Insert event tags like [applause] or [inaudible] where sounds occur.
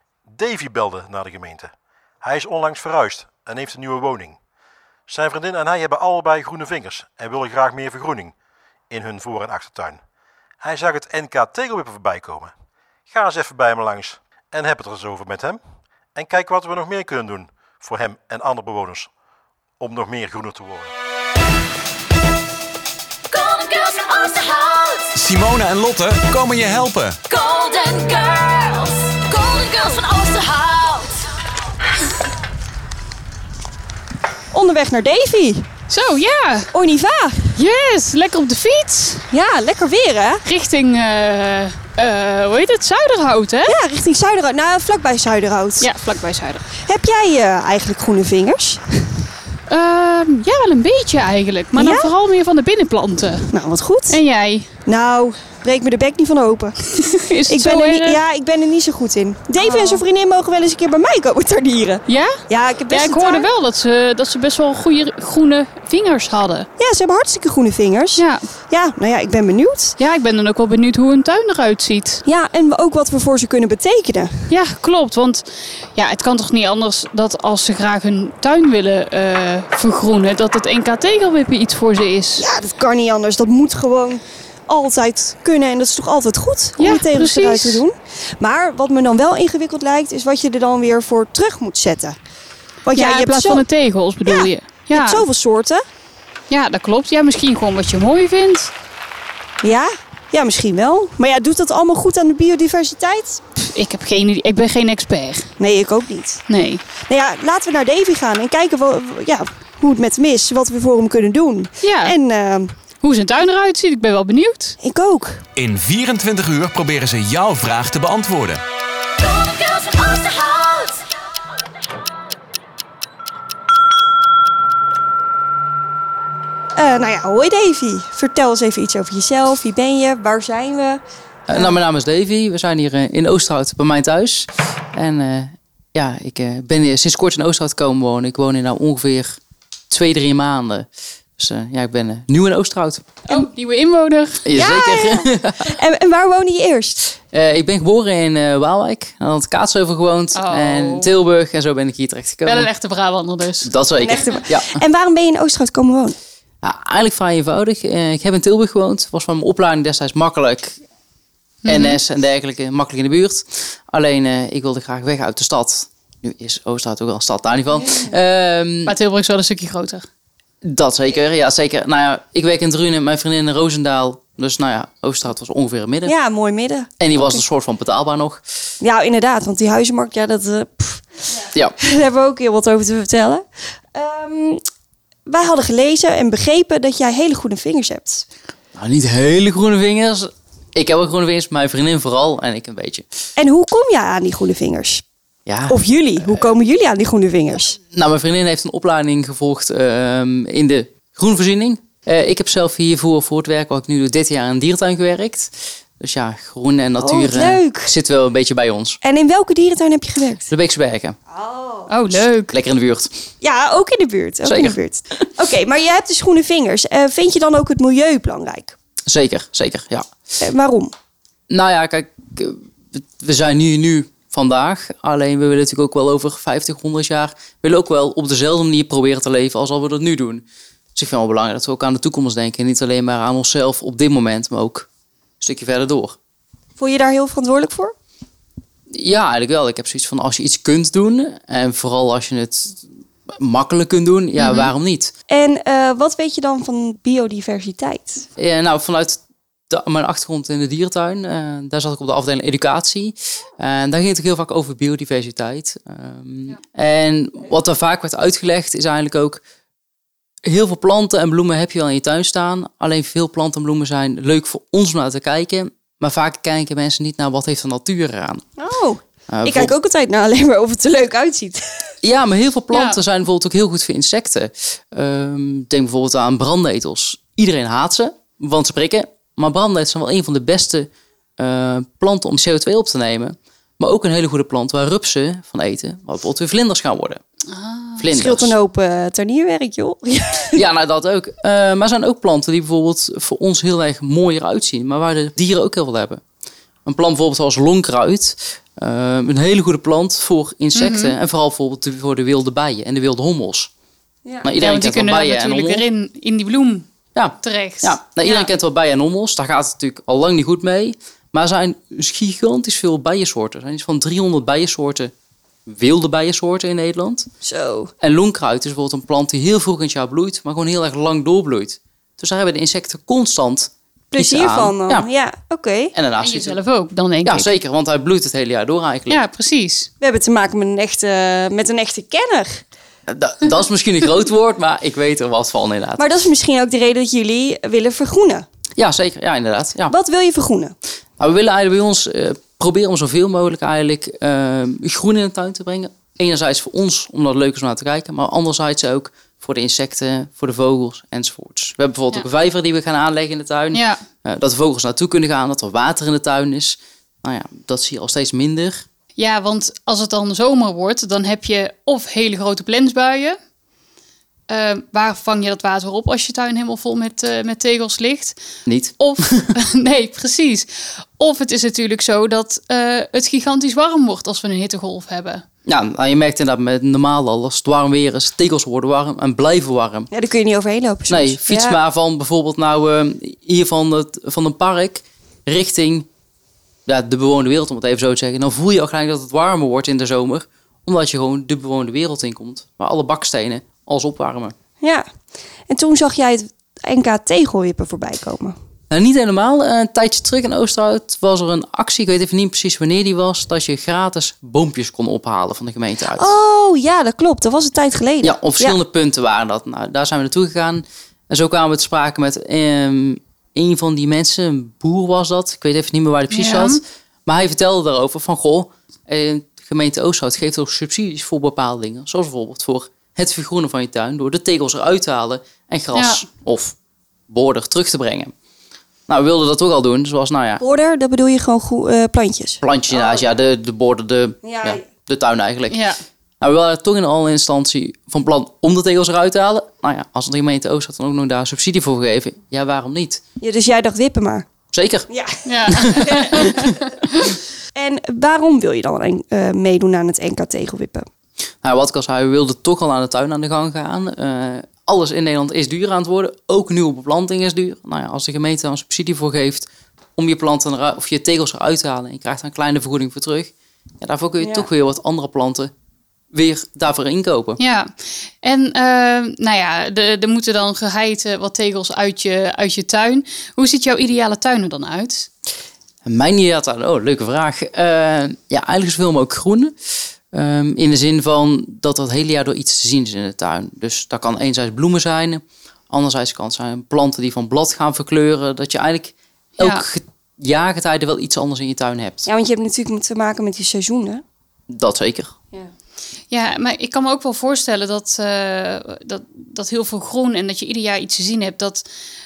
Davy belde naar de gemeente. Hij is onlangs verhuisd en heeft een nieuwe woning. Zijn vriendin en hij hebben allebei groene vingers en willen graag meer vergroening in hun voor- en achtertuin. Hij zag het NK tegelwippen voorbij komen. Ga eens even bij hem langs en heb het er eens over met hem. En kijk wat we nog meer kunnen doen voor hem en andere bewoners om nog meer groener te worden. Golden Girls van Oosterhout. Simone en Lotte komen je helpen. Golden Girls. Golden Girls van Oosterhout. Onderweg naar Davy. Zo, ja. Orniva. Yes, lekker op de fiets. Ja, lekker weer hè? Richting, eh, eh, hoe heet het, Zuiderhout, hè? Ja, richting Zuiderhout. Nou, vlakbij Zuiderhout. Ja, vlakbij Zuiderhout. Heb jij eh, eigenlijk groene vingers? Ehm, ja, wel een beetje eigenlijk. Maar dan Ja? vooral meer van de binnenplanten. Nou, wat goed. En [laughs] jij? Nou, breek me de bek niet van open. Is het Ik ben zo er niet, erg? ja, ik ben er niet zo goed in. Davy en Oh. zijn vriendin mogen wel eens een keer bij mij komen tuinieren. Ja? Ja, ik heb best Ja, ik een hoorde tuin. wel dat ze, dat ze best wel goede groene vingers hadden. Ja, ze hebben hartstikke groene vingers. Ja. ja, nou ja, ik ben benieuwd. ja, ik ben dan ook wel benieuwd hoe hun tuin eruit ziet. Ja, en ook wat we voor ze kunnen betekenen. Ja, klopt. Want ja, het kan toch niet anders dat als ze graag hun tuin willen eh, vergroenen, dat het NK tegelwippen iets voor ze is. Ja, dat kan niet anders. Dat moet gewoon altijd kunnen. En dat is toch altijd goed om Ja, je tegels eruit te precies. doen. Maar wat me dan wel ingewikkeld lijkt, is wat je er dan weer voor terug moet zetten. Want ja, Ja, je, in hebt plaats zo, van de tegels bedoel Ja, je. je hebt zoveel soorten. ja, dat klopt. Ja, misschien gewoon wat je mooi vindt. Ja, ja, misschien wel. Maar ja, doet dat allemaal goed aan de biodiversiteit? Pff, ik, heb geen, idee. ik ben geen expert. Nee, ik ook niet. Nee. Nou ja, laten we naar Davy gaan en kijken wa- wa- ja, hoe het met hem is. Wat we voor hem kunnen doen. Ja, En ehm, hoe zijn tuin eruit ziet, ik ben wel benieuwd. ik ook. In 24 uur proberen ze jouw vraag te beantwoorden. Golden Girls van Oosterhout. Eh, nou ja, hoi Davy. Vertel eens even iets over jezelf. Wie ben je? Waar zijn we? Eh, nou, mijn naam is Davy. We zijn hier eh, in Oosterhout bij mij thuis. En eh, ja, ik eh, ben hier sinds kort in Oosterhout komen wonen. Ik woon hier nou ongeveer twee, drie maanden. Dus eh, ja, ik ben eh, nieuw in Oosterhout. Oh, nieuwe inwoner. Jazeker. [laughs] En, en waar woonde je eerst? Eh, ik ben geboren in eh, Waalwijk. En had Kaatsheuvel gewoond. Oh. En Tilburg. En zo ben ik hier terecht Wel gekomen. een echte Brabander dus. Dat zeker. Een echte- Ja. En waarom ben je in Oosterhout komen wonen? Ja, eigenlijk vrij eenvoudig. Eh, ik heb in Tilburg gewoond. Was van mijn opleiding destijds makkelijk. NS en dergelijke, makkelijk in de buurt. Alleen, eh, ik wilde graag weg uit de stad. Nu is Oosterhout ook wel een stad, daar niet van. Ehm, Maar Tilburg is wel een stukje groter. dat zeker, ja zeker. Nou ja, ik werk in Drunen, mijn vriendin in Roosendaal. Dus nou ja, Oosterhout was ongeveer het midden. Ja, mooi midden. En die was een soort van betaalbaar nog. Ja, inderdaad, want die huizenmarkt, ja, dat, eh, pff, [laughs] Ja, daar hebben we ook heel wat over te vertellen. Ehm, wij hadden gelezen en begrepen dat jij hele goede vingers hebt. nou niet hele groene vingers. Ik heb ook groene vingers, mijn vriendin vooral en ik een beetje. En hoe kom jij aan die groene vingers? Ja. Of jullie, hoe komen jullie aan die groene vingers? Nou, mijn vriendin heeft een opleiding gevolgd ehm, in de groenvoorziening. Eh, ik heb zelf hiervoor voor het werk, wat ik nu doe, dit jaar in een dierentuin gewerkt. Dus ja, groen en natuur Oh, wat eh, leuk. zit wel een beetje bij ons. Dus En in welke dierentuin heb je gewerkt? De Beekse Bergen, Oh, leuk. lekker in de buurt. Ja, ook in de buurt. Ook in de Zeker. buurt. Oké, maar je hebt dus groene vingers. Eh, vind je dan ook het milieu belangrijk? Zeker, zeker, ja. Eh, waarom? Nou ja, kijk, eh, we- we zijn nu, nu vandaag. Alleen we willen natuurlijk ook wel over 50, 100 jaar... we willen ook wel op dezelfde manier proberen te leven als al we dat nu doen. Dus ik vind het wel belangrijk dat we ook aan de toekomst denken. Niet alleen maar aan onszelf op dit moment, maar ook een stukje verder door. Voel je je daar heel verantwoordelijk voor? Ja, eigenlijk wel. Ik heb zoiets van als je iets kunt doen en vooral als je het makkelijk kunt doen, ja, waarom niet? En eh, wat weet je dan van biodiversiteit? Ja, nou, vanuit de- mijn achtergrond in de dierentuin, eh, daar zat ik op de afdeling educatie. En daar ging het ook heel vaak over biodiversiteit. Ehm, En wat daar vaak werd uitgelegd is eigenlijk ook, heel veel planten en bloemen heb je wel in je tuin staan. Alleen veel planten en bloemen zijn leuk voor ons om naar te kijken. Maar vaak kijken mensen niet naar wat heeft de natuur eraan. Oh, Eh, ik kijk ook altijd naar alleen maar of het er leuk uitziet. Ja, maar heel veel planten Ja. zijn bijvoorbeeld ook heel goed voor insecten. Ehm, denk bijvoorbeeld aan brandnetels. Iedereen haat ze, want ze prikken. Maar brandnetels zijn wel een van de beste eh, planten om CO2 op te nemen. Maar ook een hele goede plant waar rupsen van eten, wat bijvoorbeeld weer vlinders gaan worden. Vlinders. scheelt een hoop eh, tuinierwerk, joh. Ja. [laughs] Ja, nou dat ook. Eh, maar er zijn ook planten die bijvoorbeeld voor ons heel erg mooier uitzien, maar waar de dieren ook heel veel hebben. Een plant bijvoorbeeld als lonkruid, eh, een hele goede plant voor insecten en vooral bijvoorbeeld de- voor de wilde bijen en de wilde hommels. Nou, Ja, iedereen want die kent kunnen wel daar bijen en natuurlijk hommels. erin, in die bloem Ja, terecht. ja. Nou, iedereen kent wel bijen en hommels. Daar gaat het natuurlijk al lang niet goed mee. Maar er zijn dus gigantisch veel bijensoorten. Er zijn iets van 300 bijensoorten, wilde bijensoorten in Nederland. Zo. En loonkruid is bijvoorbeeld een plant die heel vroeg in het jaar bloeit, maar gewoon heel erg lang doorbloeit. Dus daar hebben de insecten constant Plezier iets aan. van dan. Ja, Ja. oké. En En daarnaast zit er- jezelf ook, dan denk Ja, ik. zeker, want hij bloeit het hele jaar door eigenlijk. Ja, precies. We hebben te maken met een echte, met een echte kenner. Eh, Da- dat is misschien een groot woord, maar ik weet er wat van inderdaad. Maar dat is misschien ook de reden dat jullie willen vergroenen. Ja, zeker. Ja, inderdaad. Ja. Wat wil je vergroenen? Nou, we willen eigenlijk bij ons eh, proberen om zoveel mogelijk eigenlijk eh, groen in de tuin te brengen. Enerzijds voor ons, omdat het leuk is om naar te kijken. Maar anderzijds ook voor de insecten, voor de vogels enzovoorts. We hebben bijvoorbeeld Ja. ook een vijver die we gaan aanleggen in de tuin. Ja. Eh, dat de vogels naartoe kunnen gaan, dat er water in de tuin is. Nou ja, dat zie je al steeds minder. ja, want als het dan zomer wordt, dan heb je of hele grote plensbuien. eh, waar vang je dat water op als je tuin helemaal vol met, eh, met tegels ligt? Niet. Of, nee, precies. Of het is natuurlijk zo dat eh, het gigantisch warm wordt als we een hittegolf hebben. Ja, nou, je merkt inderdaad met normaal al, als het warm weer is, tegels worden warm en blijven warm. Ja, daar kun je niet overheen lopen. soms. Nee, fiets Ja. maar van bijvoorbeeld nou eh, hier van het van een park richting ja, de bewoonde wereld, om het even zo te zeggen. Dan voel je al gelijk dat het warmer wordt in de zomer, omdat je gewoon de bewoonde wereld inkomt, waar alle bakstenen alles opwarmen. Ja. En toen zag jij het NK tegelwippen voorbij komen. Nou, niet helemaal. Eh, Een tijdje terug in Oosterhout was er een actie, ik weet even niet precies wanneer die was, dat je gratis boompjes kon ophalen van de gemeente uit. Oh ja, dat klopt. Dat was een tijd geleden. Ja, op verschillende punten waren dat. Nou, daar zijn we naartoe gegaan. En zo kwamen we te sprake met ehm, een van die mensen, een boer was dat. Ik weet even niet meer waar hij precies Ja. zat. Maar hij vertelde daarover van, goh, eh, de gemeente Oosthout geeft ook subsidies voor bepaalde dingen. Zoals bijvoorbeeld voor het vergroenen van je tuin door de tegels eruit te halen en gras Ja. of border terug te brengen. Nou, we wilden dat ook al doen. Zoals, nou ja, Border, dat bedoel je gewoon goe- eh, plantjes. plantjes naast, ja, de, de border, de, Ja. ja, de tuin eigenlijk. Ja, Nou, we waren toch in alle instantie van plan om de tegels eruit te halen. Nou ja, als de gemeente Oost had dan ook nog daar subsidie voor gegeven. Ja, waarom niet? Ja, dus jij dacht wippen maar. Zeker. Ja. ja. En waarom wil je dan eh, meedoen aan het NK tegelwippen? Nou, wat ik al zei, we wilden toch al aan de tuin aan de gang gaan. Eh, alles in Nederland is duur aan het worden. Ook nieuwe beplanting is duur. Nou ja, als de gemeente dan subsidie voor geeft om je planten eruit, of je tegels eruit te halen en je krijgt daar een kleine vergoeding voor terug. Ja, daarvoor kun je Ja. toch weer wat andere planten weer daarvoor inkopen. [laughs] Ja, en eh, nou ja, er er moeten dan geheid eh, wat tegels uit je, uit je tuin. Hoe ziet jouw ideale tuin er dan uit? Mijn ideaaltuin, oh, leuke vraag. Eh, ja, eigenlijk zoveel mogelijk groen. Ehm, in de zin van dat er het hele jaar door iets te zien is in de tuin. Dus dat kan enerzijds bloemen zijn. Anderzijds kan het zijn planten die van blad gaan verkleuren. Dat je eigenlijk elk Ja. ge- jaargetijde wel iets anders in je tuin hebt. Ja, want je hebt natuurlijk te maken met die seizoenen. Dat zeker. Ja, maar ik kan me ook wel voorstellen dat, eh, dat, dat heel veel groen en dat je ieder jaar iets te zien hebt, dat,